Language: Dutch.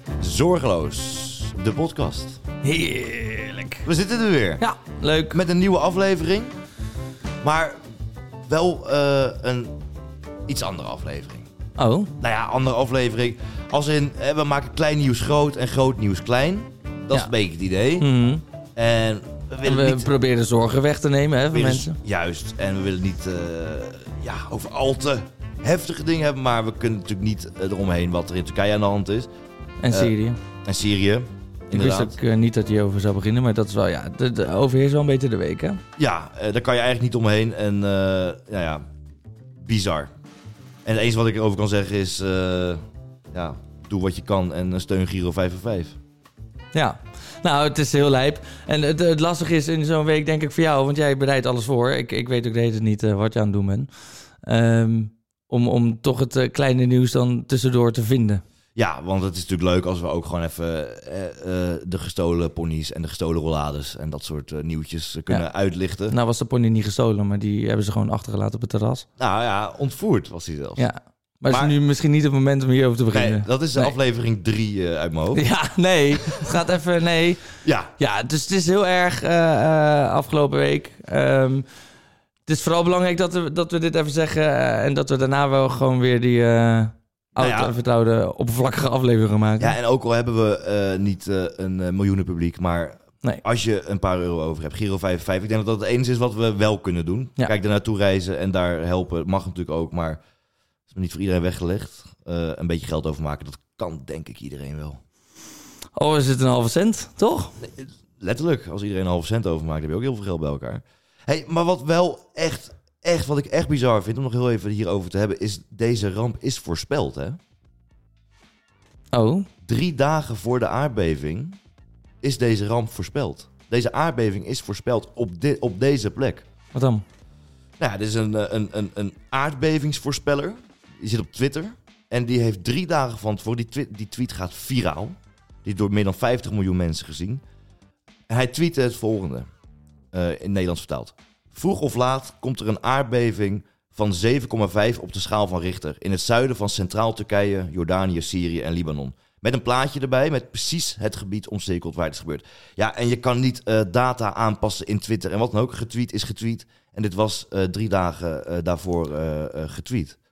Zorgeloos, de podcast. Heerlijk. We zitten er weer. Ja, leuk. Met een nieuwe aflevering. Maar wel eh, een iets andere aflevering. Oh, Nou ja, andere aflevering. Als in, eh, we maken klein nieuws groot en groot nieuws klein. Dat is Ja. een beetje het idee. mhm. En we Hmm. willen we niet... proberen zorgen weg te nemen hè, we van willen- mensen. Juist. En we willen niet eh, ja, over al te heftige dingen hebben. Maar we kunnen natuurlijk niet eh, eromheen wat er in Turkije aan de hand is. En eh, Syrië. En Syrië. ik wist Inderdaad. ook eh, niet dat je over zou beginnen, maar dat is wel, ja, de, de overheerst wel een beetje de week, hè? Ja, eh, daar kan je eigenlijk niet omheen. En eh, nou ja, bizar. En het enige wat ik erover kan zeggen is... eh, ja, doe wat je kan en eh, steun Giro 5 en 5. Ja. Nou, het is heel lijp. En het, het lastige is in zo'n week, denk ik, voor jou, want jij bereidt alles voor. Ik, ik weet ook de hele tijd niet eh, wat je aan het doen bent. Ehm, om, om toch het eh, kleine nieuws dan tussendoor te vinden. Ja, want het is natuurlijk leuk als we ook gewoon even eh, eh, de gestolen ponies en de gestolen rollades en dat soort eh, nieuwtjes eh, kunnen Ja. uitlichten. Nou was de pony niet gestolen, maar die hebben ze gewoon achtergelaten op het terras. Nou ja, ontvoerd was hij zelfs. Ja. Maar, Maar- het is nu misschien niet het moment om hierover te beginnen. Nee, dat is Nee. aflevering 3 uit mijn hoofd. Ja, nee. Het gaat even, nee. Ja, Ja, dus het is heel erg eh, eh, afgelopen week. Ehm, het is vooral belangrijk dat we, dat we dit even zeggen. eh, en dat we daarna wel gewoon weer die eh Nou oude ja. en vertrouwde oppervlakkige aflevering gaan maken. ja en ook al hebben we eh, niet eh, een eh, miljoenen publiek, maar Nee. als je een paar euro over hebt, Giro 55, ik denk dat dat het enige is wat we wel kunnen doen. Ja. Kijk, daar naartoe reizen en daar helpen mag natuurlijk ook, maar het is niet voor iedereen weggelegd. Eh, een beetje geld overmaken, dat kan denk ik iedereen wel. Oh, is het een halve cent, toch? Letterlijk, als iedereen een halve cent overmaakt, heb je ook heel veel geld bij elkaar. Hey, maar wat wel echt, echt, wat ik echt bizar vind om nog heel even hierover te hebben, is deze ramp is voorspeld. Hè? Oh, Drie dagen voor de aardbeving is deze ramp voorspeld. Deze aardbeving is voorspeld op, dit op deze plek. wat dan? Nou, ja, dit is een, eh, een, een, een aardbevingsvoorspeller. Die zit op Twitter. En die heeft drie dagen van tevoren. Die, twi- die tweet gaat viraal. Die is door meer dan 50 miljoen mensen gezien. En hij tweette het volgende. eh, in Nederlands vertaald. Vroeg of laat komt er een aardbeving van 7,5 op de schaal van Richter. In het zuiden van Centraal Turkije, Jordanië, Syrië en Libanon. Met een plaatje erbij met precies het gebied omcirkeld waar het is gebeurd. Ja, en je kan niet eh, data aanpassen in Twitter. En wat dan ook getweet is getweet. En dit was eh, drie dagen eh, daarvoor eh, eh, getweet.